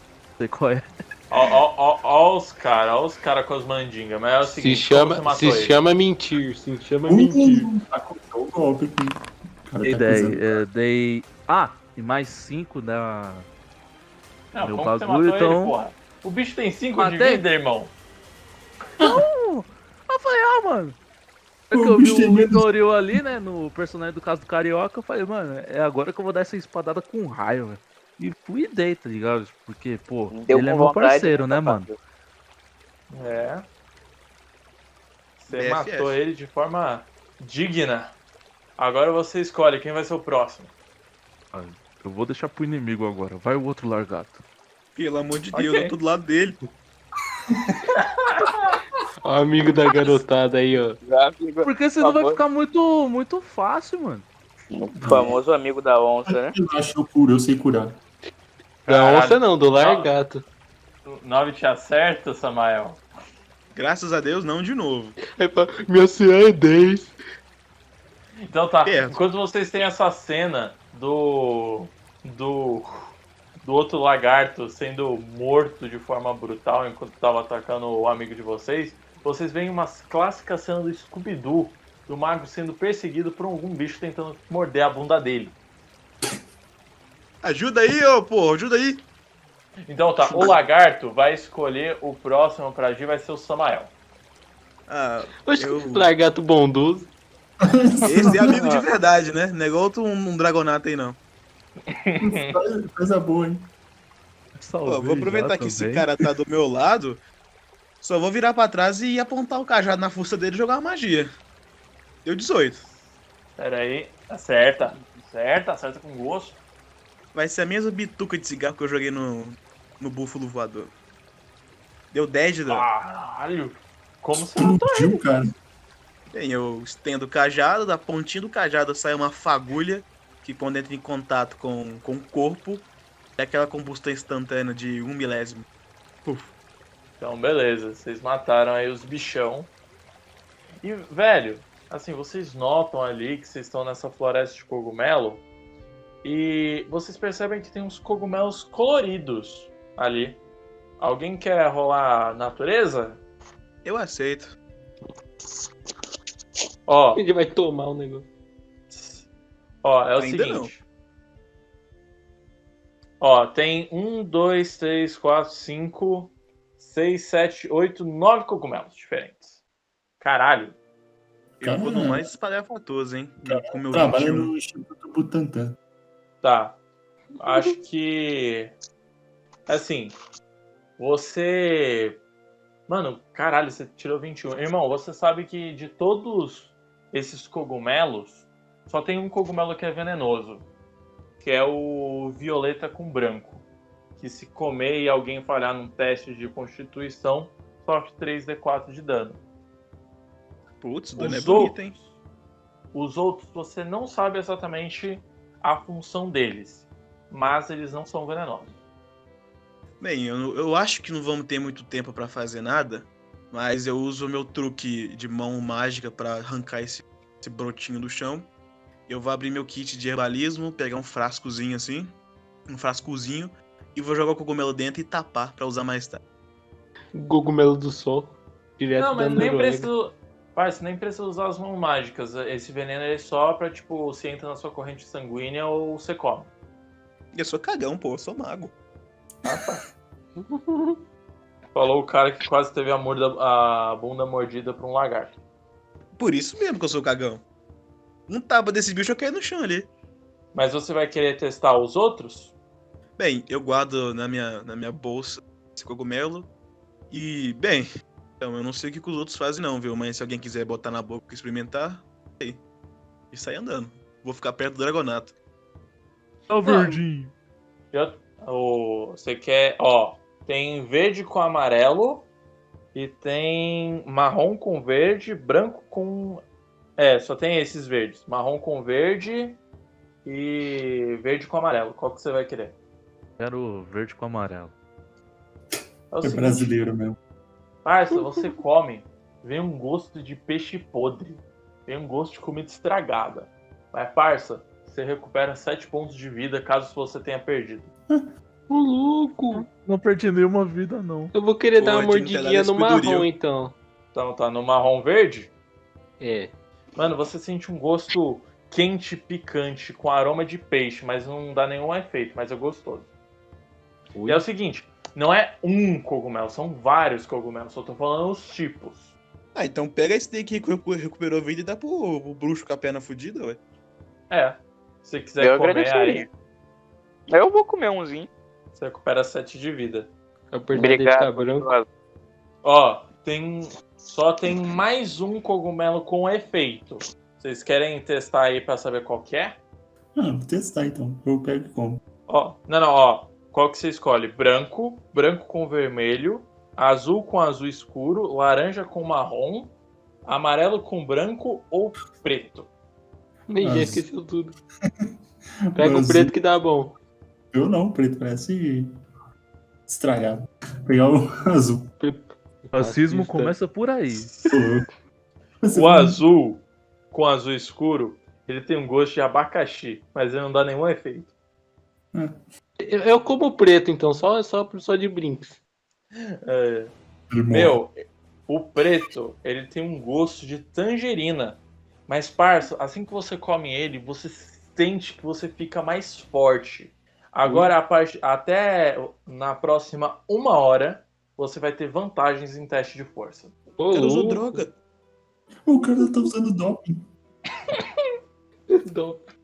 sei qual é. Ó, ó, ó, ó os caras, ó os caras com as mandingas. Mas é o Se seguinte, como chama, você matou se ele? Ah, chama mentir, se É chama mentir. Um, um, tá com o golpe aqui. O cara Dei tá 10, pisando. é, dei. Ah, e mais 5 da. Não, Meu como você bagulho, matou então- ele, porra? O bicho tem 5 de Matei. vida, irmão. Eu falei, ah, mano. É Ô, que eu vi bicho, tem o menos- Vitoril ali, né, no personagem do caso do Carioca, eu falei, mano, é agora que eu vou dar essa espadada com raio, velho. E fui e dei, tá ligado? Porque, pô, Deu ele é com meu vontade, tá parceiro, né, mano? É. Você BFF. matou ele de forma digna. Agora você escolhe quem vai ser o próximo. Eu vou deixar pro inimigo agora, vai o outro largato. Pelo amor de Ok. Deus, eu tô do lado dele. Ó, amigo da garotada aí, ó. Já amigo- Porque senão Por vai favor. ficar muito, muito fácil, mano. famoso amigo da onça, né? Eu acho que eu curo, eu sei curar. Da Caralho. onça não, do largato. 9 te acerta, Samael. Graças a Deus, não de novo. Aí fala, Minha senhora é 10. Então tá, É. enquanto vocês têm essa cena do. do. do outro lagarto sendo morto de forma brutal enquanto tava atacando o amigo de vocês, vocês veem uma clássica cena do Scooby-Doo, do mago sendo perseguido por algum bicho tentando morder a bunda dele. Ajuda aí, ô, porra, ajuda aí. Então tá, o lagarto vai escolher o próximo pra agir, vai ser o Samael. Ah, Oxe, Eu- largato bondoso. esse é amigo de verdade, né? Não é igual tu- um, um dragonato aí, não. É. Faz- Coisa boa, hein? Pô, vou aproveitar que esse cara tá do meu lado. Só vou virar pra trás e apontar o cajado na força dele e jogar uma magia. Deu 18. Pera aí, acerta, acerta, acerta com gosto. Vai ser a mesma bituca de cigarro que eu joguei no, no búfalo voador. Deu 10 de dano. Caralho, como você matou Explodiu, cara. Bem, eu estendo o cajado, da pontinha do cajado sai uma fagulha que quando entra em contato com, com o corpo, é aquela combustão instantânea de um milésimo. Então, beleza, vocês mataram aí os bichão. E, velho, assim, vocês notam ali que vocês estão nessa floresta de cogumelo e vocês percebem que tem uns cogumelos coloridos ali. Alguém quer rolar natureza? Eu aceito. Ó, Ele vai tomar o negócio. Ó, é o Ainda seguinte. Ó, tem um, dois, três, quatro, cinco, seis, sete, oito, nove cogumelos diferentes. Caralho. Eu vou no Caralho. mais espalhafatoso, hein? Com meu Trabalha 21. no Instituto Butantan. Tá. Acho que. Assim. Você. Mano, caralho, você tirou 21. Irmão, você sabe que de todos esses cogumelos, só tem um cogumelo que é venenoso. Que é o violeta com branco. Que se comer e alguém falhar num teste de constituição, sofre 3d4 de dano. Putz, o dono é Os bonito, hein? outros- Os outros você não sabe exatamente a função deles, mas eles não são venenosos. Bem, eu, eu acho que não vamos ter muito tempo pra fazer nada, mas eu uso o meu truque de mão mágica pra arrancar esse, esse brotinho do chão. Eu vou abrir meu kit de herbalismo, pegar um frascozinho assim, um frascozinho, e vou jogar o cogumelo dentro e tapar pra usar mais tarde. Cogumelo do sol. Direto Não, da mas nem Noruega. precisa. Parça, nem precisa usar as mãos mágicas. Esse veneno ele é só pra, tipo, se entra na sua corrente sanguínea ou você come. E eu sou cagão, pô, eu sou mago. Falou o cara que quase teve a, morda- a bunda mordida por um lagarto. Por isso mesmo que eu sou cagão. Um tapa desse bicho eu caí no chão ali. Mas você vai querer testar os outros? Bem, eu guardo na minha, na minha bolsa esse cogumelo. E, bem, então eu não sei o que, que os outros fazem, não, viu? Mas se alguém quiser botar na boca e experimentar, aí. E sair andando. Vou ficar perto do Dragonato. Tá verdinho. Já- o- você quer. Ó, tem verde com amarelo. E tem marrom com verde, branco com. É, só tem esses verdes. Marrom com verde e verde com amarelo. Qual que você vai querer? Quero verde com amarelo. É o É seguinte, brasileiro mesmo. Parça, você come, vem um gosto de peixe podre. Vem um gosto de comida estragada. Mas, parça, você recupera 7 pontos de vida caso você tenha perdido. Ô, louco! Não perdi nenhuma vida, não. Eu vou querer dar uma Pô, tem que mordidinha dar no esse penduril. marrom, então. Então tá no marrom verde? É. Mano, você sente um gosto quente, picante, com aroma de peixe, mas não dá nenhum efeito, mas é gostoso. Ui. E é o seguinte, não é um cogumelo, são vários cogumelos, só tô falando os tipos. Ah, então pega esse daqui que recu- recuperou a vida e dá pro, pro bruxo com a perna fudida, ué. É, se você quiser Eu comer aí, agradeceria. Eu vou comer umzinho. você recupera 7 de vida. A perna dele tá branca. Ó, tem. Só tem mais um cogumelo com efeito. Vocês querem testar aí pra saber qual que é? Ah, vou testar então. Eu pego e como. Ó, não, não, ó. Qual que você escolhe? Branco, branco com vermelho, azul com azul escuro, laranja com marrom, amarelo com branco ou preto. Nem já Nossa. esqueceu tudo. Pega o Brasil. preto que dá bom. Eu não, preto parece estragado. Pegar o azul. Racismo Racista. começa por aí. Tô louco. Você O tá- azul com azul escuro, ele tem um gosto de abacaxi, mas ele não dá nenhum efeito. Eu, eu como preto, então, só, só, só de brinks. É. Ele morre. Meu, o preto, ele tem um gosto de tangerina. Mas, parça, assim que você come ele, você sente que você fica mais forte. Agora, a parte, até na próxima uma hora, você vai ter vantagens em teste de força. Ô, O cara usou louco. droga. O cara tá usando doping. Dó. Então,